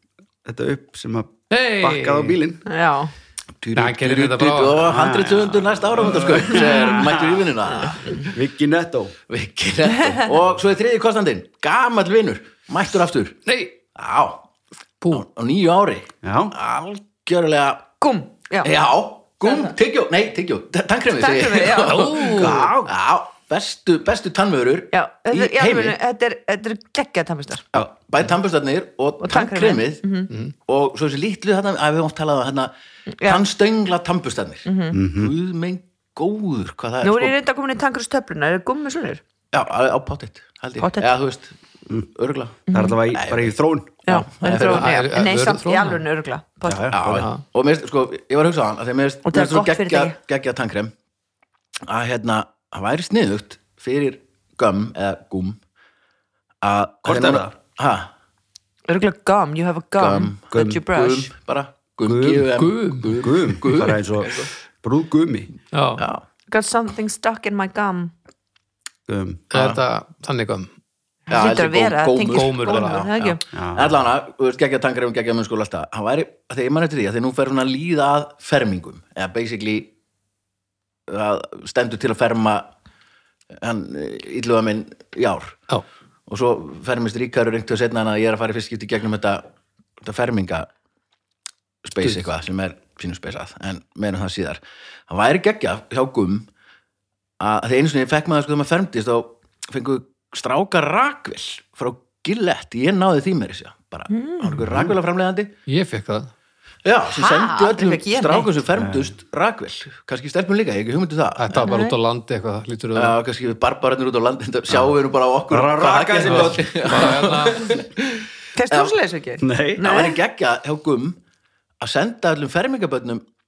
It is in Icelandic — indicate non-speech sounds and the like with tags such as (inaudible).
þetta upp sem að Hey! bakkaði á bílinn Já, Týru, Nei, hann gerir týru, þetta týru, bara á- og 100 næsta áramöndarskaup sem mættur í vinnuna Viki Netto Viki Netto. og svo er þriði kostandinn gamall vinnur, mættur aftur nei, á, bú, á nýju ári Já. algjörlega gúm Já, já, gum, tyggjó, nei, tyggjó tannkremi, Tannkremið, já. (laughs) já, já, bestu, bestu tannvörur já í þetta, já heimi þetta er, þetta er geggjað tannfyrstar bæði tannbustarnir og, Og tannkremið Mhm. tannkremið. Mhm. og svo þessi litlu þarna að við erum oft talað um hérna Já. Mhm. tannstöngla tannbustarnir mm -hmm. guð minn góður hvað það er Nú sko. er ég reynda að koma inn í tangurustöfluna, er það gummi svolur? Já, Já, á, á pottet, held ég. Pottet. Eða, þú veist, örgla. það er allavega í, bara í þróun Já, það er það fyrir- er það er- Nei, það er samt í þróun. alveg örgla Já, já. Já, og mér, finnst, sko, ég var að hugsa á hann að því að mér Og finnst mér það er finnst svo gott fyrir geggja, þig. geggja tankrem að hérna, það væri sniðugt fyrir göm eða gúm að að Hvort er núna- það? Ha, Örgla gum, you have a gum gum, that you brush gum, bara gum, gum, Guðum. gum, bara eins og brúðgumi Já, Já, Got something stuck in my gum um, er þetta þannig um Já, Það lítur að þessi góm- vera gómur. Gómur bara, það er ekki allan að, þú veist, geggja tankrem, geggja munnskóla alltaf, hann væri, að því ég mann eftir því að því nú fer hún að líða að fermingum eða basically að stendur til að ferma hann, ílluða minn í ár Já, og svo fermist ríkarur einhvern setna hann að ég er að fara í fyrst skipti í gegnum þetta, þetta ferminga space eitthvað sem er pínu speysað en meðan það síðar það væri geggja hjá gum að því einu sinni fekk maður sko þegar maður fermdist þá fengu strákar rakvill frá Gillette, ég náði því mér þessi bara, mm. hann er rakvill að framleiðandi ég fekk það já, sem Ha, sendi aldrei öllum fekk ég neitt. strákum sem fermdust rakvill, kannski stelpum líka, ég hef ekki hugmyndu það Þetta var bara út á landi eitthvað lítur öðru Já, kannski við barbararnir út á landin þá sjáum við nú bara á okkur Bara hvað raka það þessi gerist. blóð. Bara hérna, Fyrst þú svo leys ekki? Nei. Það eh? væri geggja hjá Gum að senda öllum fermingabönnum